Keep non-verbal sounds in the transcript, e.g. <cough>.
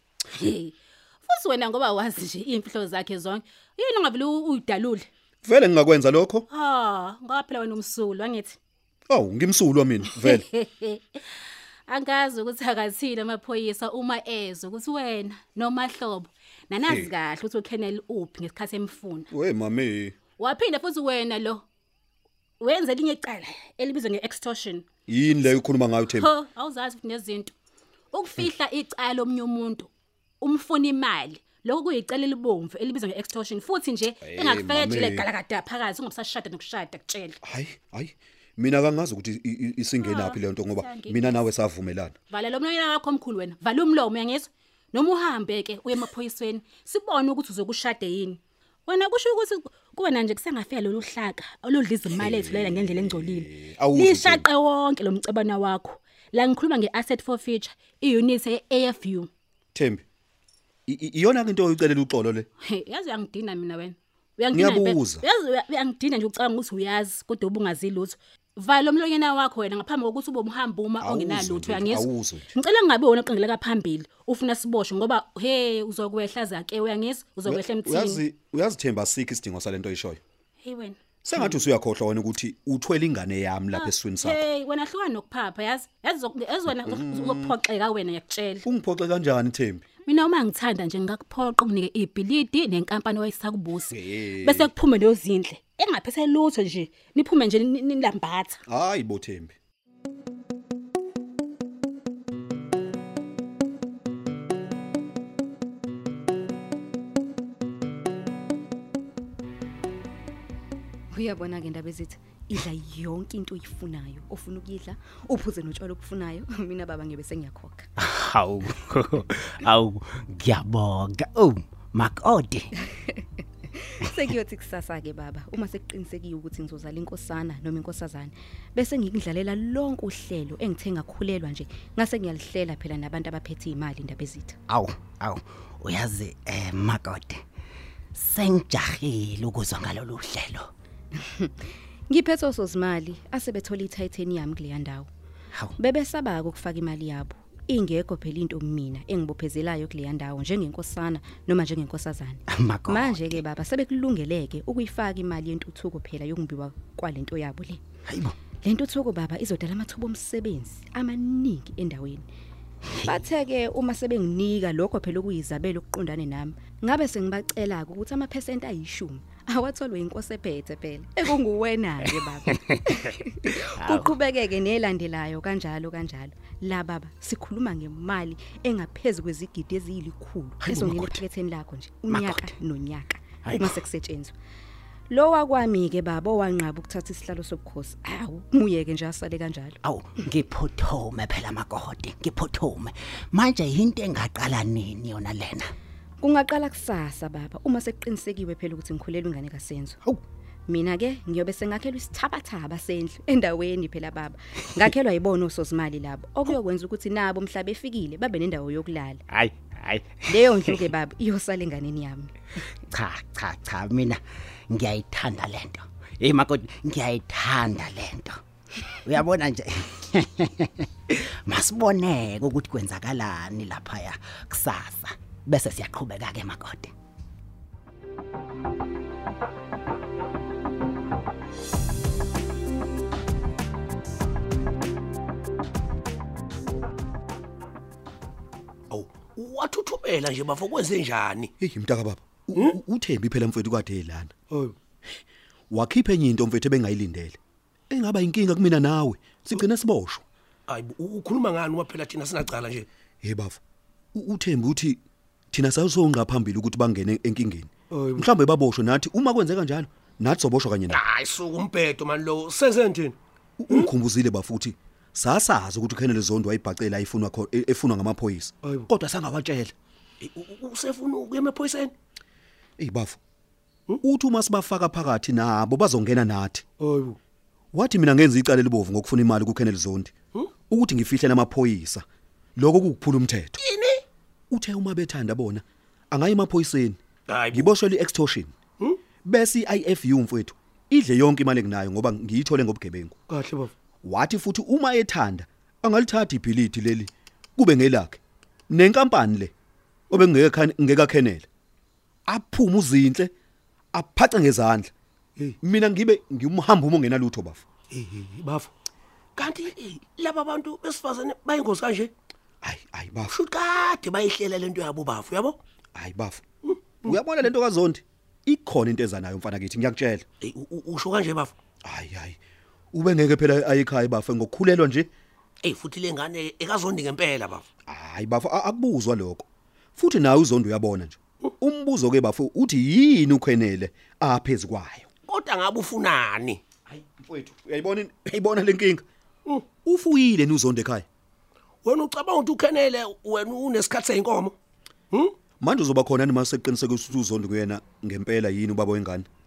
Hey. futhi wena ngoba wazi nje imfihlo zakhe zonke yini ungavile u- uyidalule vele ngingakwenza lokho ah ngaphela wena umsulu angithi awu ngimsulwa mina vele <laughs> angazi ukuthi akathini amaphoyisa uma ezwe ukuthi wena nomahlobo nanazi kahle ukuthi uKennel uphi ngesikhathi emfuna we mami waphinda futhi wena lo wenze linye icala elibizwa ngeextortion yini leyo ukhuluma ngayo Thembi ho awuzazi futhi nezinto ukufihla icala lomunye umuntu umfuna imali lokho kuyicala elibomvu elibizwa ngeextortion futhi nje engakufeke mame. jile galakada phakathi ungabusashada nokushada kutshela hayi hayi mina kangazi ukuthi i- i- isingenaphi leyo nto ngoba ngiyazi. mina nawe savumelana vala lo mlomo wakho omkhulu wena vala umlomo yangizwa noma uhambe ke uye emaphoyisweni sibone ukuthi uzokushade yini wena kusho ukuthi kuwena nje kusengafika lolu hlaka oludla izimali ethulela ngendlela engcolile Eh, awuzwe lishaqe wonke lo mcebana wakho la ngikhuluma ngeasset forfeiture iunit yeAFU Thembi. i- i- Iyona ke into oyicelela uxolo le. Hey, yazi uyangidina mina wena. Uyangidina impela. Ngiyabuza. Yazi uya- uyangidina nje ucabanga ukuthi uyazi kodwa ubungazi lutho. Vala umlonyana wakho wena ngaphambi kokuthi ube umhamba uma Awuzwe nje, ongenalutho awuzwe uyangizwa. nje. Ngicela ngingabe wona oqingeleka phambili ufuna siboshwe ngoba hey uzokwehla zake uyangizwa uzokwehla emthini. Uyazi uyazithemba sikho isidingo salento oyishoyo. Hey wena. Sengathi usuyakhohlwa wena ukuthi uthwele ingane yami lapha eswini sakho. Hey wena hluka nokuphapha yazi. Yazi uzoku- yazi wena uzophoxeka wena ngiyakutshela. Ungiphoxe kanjani Thembi? Mina uma ngithanda nje ngakuphoqa unginike ibhilidi nenkampani oyisakubusi. Bese kuphume lozindle. Engaphethe lutho nje. Niphume nje ni- nilambatha. Hayi bo Thembi. uyabona-ke ndaba ezithi idla yonke into oyifunayo ofuna ukuyidla uphuze notshwala obufunayo <laughs> mina baba ngiyobe sengiyakhokha <laughs> Hawu. Awu ngiyabonga. Oh, makode. sekuyothi kusasa-ke baba uma sekuqinisekiwe ukuthi ngizozala inkosana noma inkosazane bese ngikudlalela lonke uhlelo engithe ngakhulelwa nje ngase ngiyalihlela phela nabantu abaphethe iy'mali indaba ezitha Awu, awu. Uyazi eh makode. Sengijahile ukuzwa ngalolu hlelo. ngiphethe osozimali asebethole i-titanium kuleya ndawo Hawu. bebesabaka ukufaka imali yabo ingekho phela into mina engibophezelayo kuleya ndawo njengenkosana noma njengenkosazane Makode. manje-ke baba sebekulungele-ke ukuyifaka imali yentuthuko phela yokumbiwa kwalento yabo le Hayibo. le ntuthuko baba izodala amathuba omsebenzi amaningi endaweni bathe-ke uma sebenginika lokho phela okuyizabelo okuqondane nami ngabe sengibacela-ke ukuthi amaphesenti ayishumi awatholwe inkosi ephethe phela ekunguwena-ke baba kuqhubeke-ke nelandelayo kanjalo kanjalo la baba sikhuluma ngemali engaphezu kwezigidi eziyilikhulu Hayi bo, ezongena makoti. ephaketheni lakho nje Makoti. unyaka nonyaka Hayi uma bo. sekusetshenzwa lo wakwami-ke baba owanqaba ukuthatha isihlalo sobukhosi awu nguye-ke nje asale kanjalo Awu, ngiphuthume phela makode. Ngiphuthume. Manje into engaqala nini yona lena? kungaqala kusasa baba uma sekuqinisekiwe phela ukuthi ngikhulelwe ingane kasenzo Hawu. mina-ke ngiyobe sengakhelwa isithabathaba sendlu endaweni phela baba ngakhelwa yibona osozimali labo okuyokwenza ukuthi nabo mhlaba efikile babe nendawo yokulala Hayi, hayi. leyo ndlu-ke baba iyosala enganeni yami cha cha cha mina ngiyayithanda lento hey makoti ngiyayithanda lento uyabona nje <laughs> masiboneke ukuthi kwenzakalani lapha ya kusasa bese siyaqhubeka ke makoti Awu, wathuthumela nje bafo kwenze njani? Hmm? Hey mntaka baba. u- u- Uthembi phela mfethu kade elana. Oh. Wakhipha enye into mfethu ebengayilindele. Engaba inkinga kumina nawe. Sigcina siboshwe. Hayi, bo, u- ukhuluma ngani waphela thina sinacala nje? Hey baba. u- Uthembi uthi thina sasongqa phambili ukuthi bangene enkingeni. Mhlawumbe baboshwe nathi uma kwenzeka njalo nathi soboshwa kanye nawe. Hayi, suka umbhedo man lo. Senze ndini? Ungikhumbuzile bafuthi. Sasazi ukuthi uKhenele Zondo wayibhacela ayifunwa kho- e- efunwa ngamaphoyisa. Kodwa sangawatshela. Eh, u- u- Usefuna ukuya emaphoyiseni? Hm? Ey bafu. Uthi uma sibafaka phakathi nabo bazongena nathi. Hayibo. Wathi mina ngenza icala libovu ngokufuna imali kuKenneth Zondi. Hm? Ukuthi ngifihle namaphoyisa. Lokho kukuphula umthetho. Yini? Uthe uma bethanda bona angayi emaphoyiseni. Hayi, bo. Hm? Ngiboshwe iextortion. Bese iIFU mfowethu idle yonke imali enginayo ngoba ngiyithole ngobugebengu. Kahle bafo. Wathi futhi uma ethanda angalithatha ibhilidi leli kube ngelakhe. Nenkampani le obengeke ngeka Kenneth. Aphuma uzinhle aphace ngezandla. Mina ngibe ngimhamba uma ungenalutho bafu. Eh, eh, bafo. Kanti eh, laba bantu besifazane bayingozi kanje. Hayi hayi bafu. Shukade bayihlela lento yabo bafo, Mm, yabo? Hayi bafu. Uyabona lento kaZondi? Ikhona into ezanayo mfana kithi ngiyakutshela. Eh, u- u- usho kanje bafo. Hayi hayi. Ube ngeke phela ayekhaya bafu ngokukhulelwa nje. Eh, futhi lengane ekazondi ngempela bafo. Hayi bafu a- akubuzwa lokho. Futhi nawe uZondi uyabona nje. Umbuzo ke bafu uthi yini uKhenele aphezulu kwayo. Kodwa ngabe ufunani? Hayi mfowethu, uyayibona in- uyayibona lenkinga. Ufuyile nuZondi ekhaya. Wena ucabanga ukuthi ukhenele wena unesikhathe inkomo? Manje uzoba khona nima seqinisekile ukuthi uZondi kuyena ngempela yini ubaba wengane.